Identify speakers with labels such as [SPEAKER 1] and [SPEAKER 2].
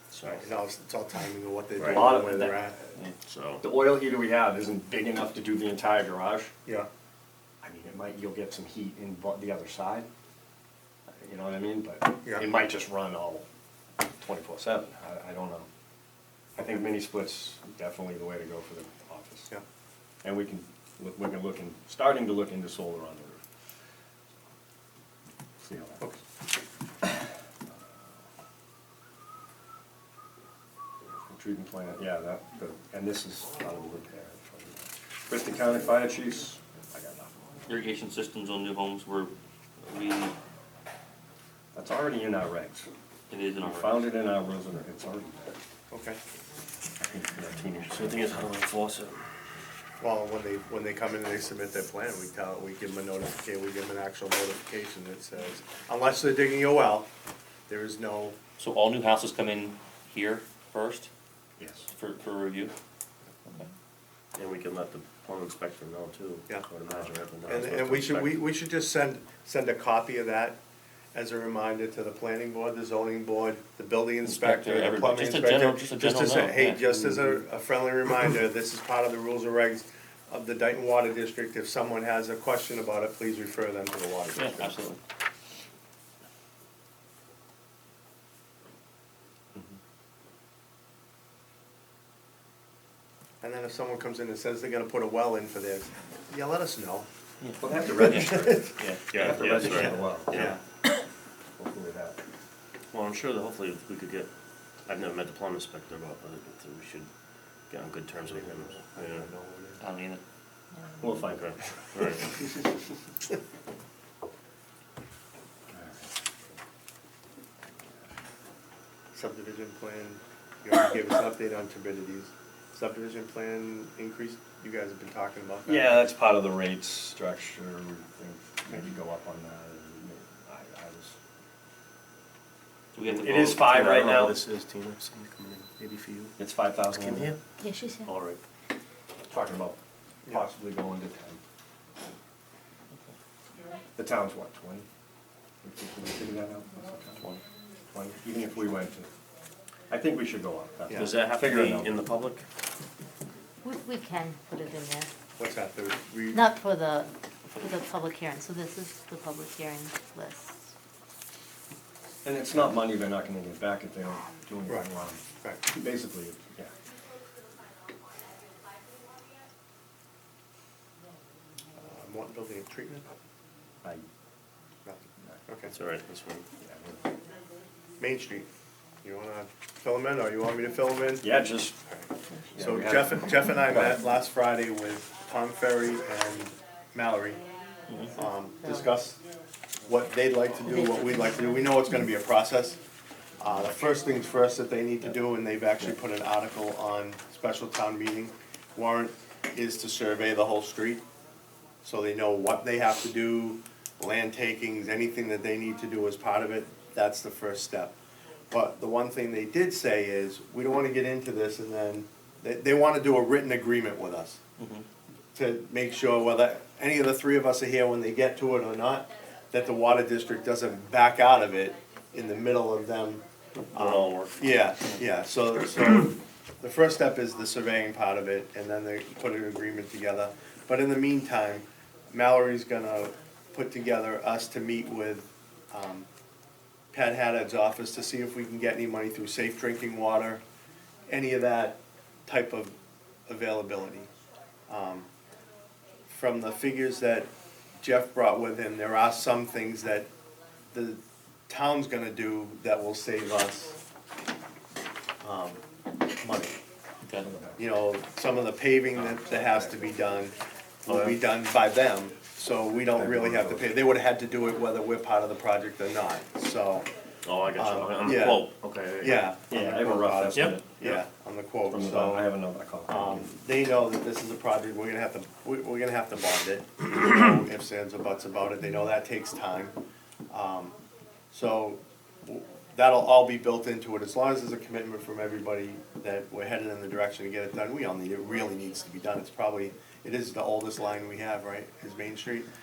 [SPEAKER 1] so,
[SPEAKER 2] It's all, it's all timing of what they're
[SPEAKER 1] Right.
[SPEAKER 2] doing,
[SPEAKER 1] A
[SPEAKER 3] lot of
[SPEAKER 2] where they're at,
[SPEAKER 1] so,
[SPEAKER 3] The oil heater we have isn't big enough to do the entire garage.
[SPEAKER 2] yeah.
[SPEAKER 3] I mean, it might, you'll get some heat in bu- the other side, you know what I mean, but
[SPEAKER 2] Yeah.
[SPEAKER 3] it might just run all twenty-four seven, I, I don't know. I think mini splits definitely the way to go for the office.
[SPEAKER 2] Yeah.
[SPEAKER 3] And we can, look- we can look in, starting to look into solar on the roof. See how that goes. Treatment plant, yeah, that, the- and this is out of the wood there. Bristol County Fire Chiefs, I got nothing.
[SPEAKER 1] irrigation systems on new homes were, we, it
[SPEAKER 3] That's already in our regs.
[SPEAKER 1] is in
[SPEAKER 3] We
[SPEAKER 1] our.
[SPEAKER 3] found it in our rules and it's already there.
[SPEAKER 2] Okay,
[SPEAKER 3] I think for that teenage-
[SPEAKER 4] So the thing is, how do we enforce it?
[SPEAKER 2] well, when they, when they come in and they submit their plan, we tell, we give them a notification, we give them an actual notification that says, unless they're digging a well, there is no,
[SPEAKER 1] So all new houses come in here first
[SPEAKER 3] Yes.
[SPEAKER 1] for, for review? Okay.
[SPEAKER 4] And we can let the home inspector know too.
[SPEAKER 2] Yeah.
[SPEAKER 4] I would imagine everyone knows
[SPEAKER 2] and,
[SPEAKER 4] what
[SPEAKER 2] and
[SPEAKER 4] to
[SPEAKER 2] we should, we,
[SPEAKER 4] expect.
[SPEAKER 2] we should just send, send a copy of that as a reminder to the planning board, the zoning board, the building
[SPEAKER 1] Inspector,
[SPEAKER 2] inspector, the
[SPEAKER 1] everybody.
[SPEAKER 2] plumbing
[SPEAKER 1] Just a
[SPEAKER 2] inspector.
[SPEAKER 1] general- just a general
[SPEAKER 2] as a-
[SPEAKER 1] note, Mm-hmm.
[SPEAKER 2] Hey,
[SPEAKER 1] yeah.
[SPEAKER 2] just as a, a friendly reminder, this is part of the rules and regs of the Dayton Water District, if someone has a question about it, please refer them to the water
[SPEAKER 1] Yeah,
[SPEAKER 2] district.
[SPEAKER 1] absolutely.
[SPEAKER 2] And then if someone comes in and says they're gonna put a well in for this, yeah, let us know.
[SPEAKER 3] We'll have to register it.
[SPEAKER 1] Yeah.
[SPEAKER 4] Yeah,
[SPEAKER 3] We'll have to
[SPEAKER 4] yeah, that's
[SPEAKER 3] register
[SPEAKER 4] right.
[SPEAKER 3] it well.
[SPEAKER 4] Yeah.
[SPEAKER 3] Hopefully that.
[SPEAKER 4] Well, I'm sure that hopefully if we could get, I've never met the plumbing inspector, but I think that we should get on good terms with him. Yeah.
[SPEAKER 1] I don't either.
[SPEAKER 3] We'll find
[SPEAKER 4] Okay,
[SPEAKER 3] out.
[SPEAKER 4] right.
[SPEAKER 2] Subdivision plan, you already gave us an update on turbidities. Subdivision plan increase, you guys have been talking about that.
[SPEAKER 3] Yeah, that's part of the rate structure. We think maybe go up on that. I, I was.
[SPEAKER 1] Do we have to
[SPEAKER 3] It is
[SPEAKER 1] vote?
[SPEAKER 3] five right
[SPEAKER 4] I don't know
[SPEAKER 3] now.
[SPEAKER 4] who This is Tina, someone coming in, maybe for you.
[SPEAKER 3] It's five thousand.
[SPEAKER 4] Can you?
[SPEAKER 5] Yeah, she's here.
[SPEAKER 4] All right.
[SPEAKER 3] Talking about possibly going to ten. The town's what, twenty? We think we figure that out? What's the town?
[SPEAKER 1] Twenty.
[SPEAKER 3] Twenty, even if we went to, I think we should go up. That's-
[SPEAKER 2] Yeah.
[SPEAKER 4] Does that have to
[SPEAKER 3] Figure it out.
[SPEAKER 4] be in the public?
[SPEAKER 5] We, we can put it in there,
[SPEAKER 2] What's that, the re?
[SPEAKER 5] not for the, for the public hearing, so this is the public hearing list.
[SPEAKER 3] And it's not money they're not gonna get back if they don't do
[SPEAKER 2] Right.
[SPEAKER 3] anything wrong.
[SPEAKER 2] Right,
[SPEAKER 3] Basically, yeah.
[SPEAKER 2] uh, Morton Building of Treatment?
[SPEAKER 3] I,
[SPEAKER 2] No. Okay,
[SPEAKER 4] That's all right, that's fine.
[SPEAKER 3] yeah, I mean-
[SPEAKER 2] Main Street, you wanna fill them in, or you want me to fill them in?
[SPEAKER 3] yeah, just. yeah,
[SPEAKER 2] So
[SPEAKER 3] we had-
[SPEAKER 2] Jeff, Jeff and I met last Friday with Tom Ferry and Mallory. Um, discuss what they'd like to do, what we'd like to do. We know it's gonna be a process. Uh, the first things first that they need to do, and they've actually put an article on special town meeting warrant, is to survey the whole street. So they know what they have to do, land takings, anything that they need to do as part of it, that's the first step. But the one thing they did say is, we don't wanna get into this and then, they, they wanna do a written agreement with us. To make sure whether any of the three of us are here when they get to it or not, that the water district doesn't back out of it in the middle of them.
[SPEAKER 4] We'll all work.
[SPEAKER 2] Yeah, yeah, so, so the first step is the surveying part of it, and then they put an agreement together. But in the meantime, Mallory's gonna put together us to meet with, um, Pat Haddad's office to see if we can get any money through safe drinking water, any of that type of availability. Um, From the figures that Jeff brought with him, there are some things that the town's gonna do that will save us um, money.
[SPEAKER 1] Okay.
[SPEAKER 2] You know, some of the paving that, that has to be done will be done by them, so we don't really have to pay. They would've had to do it whether we're part of the project or not, so,
[SPEAKER 4] Oh, I got you,
[SPEAKER 2] Um,
[SPEAKER 4] on the
[SPEAKER 2] yeah.
[SPEAKER 4] quote, okay.
[SPEAKER 2] yeah.
[SPEAKER 3] Yeah, I have a rough estimate.
[SPEAKER 2] Yeah, on the quote,
[SPEAKER 3] From the,
[SPEAKER 2] so.
[SPEAKER 3] I have another call.
[SPEAKER 2] Um, they know that this is a project, we're gonna have to, we, we're gonna have to bond it, There's no ifs, ands, or buts about it, they know that takes time. Um, so, w- that'll all be built into it, as long as there's a commitment from everybody that we're headed in the direction to get it done, we all need, it really needs to be done, it's probably, it is the oldest line we have, right, is Main Street?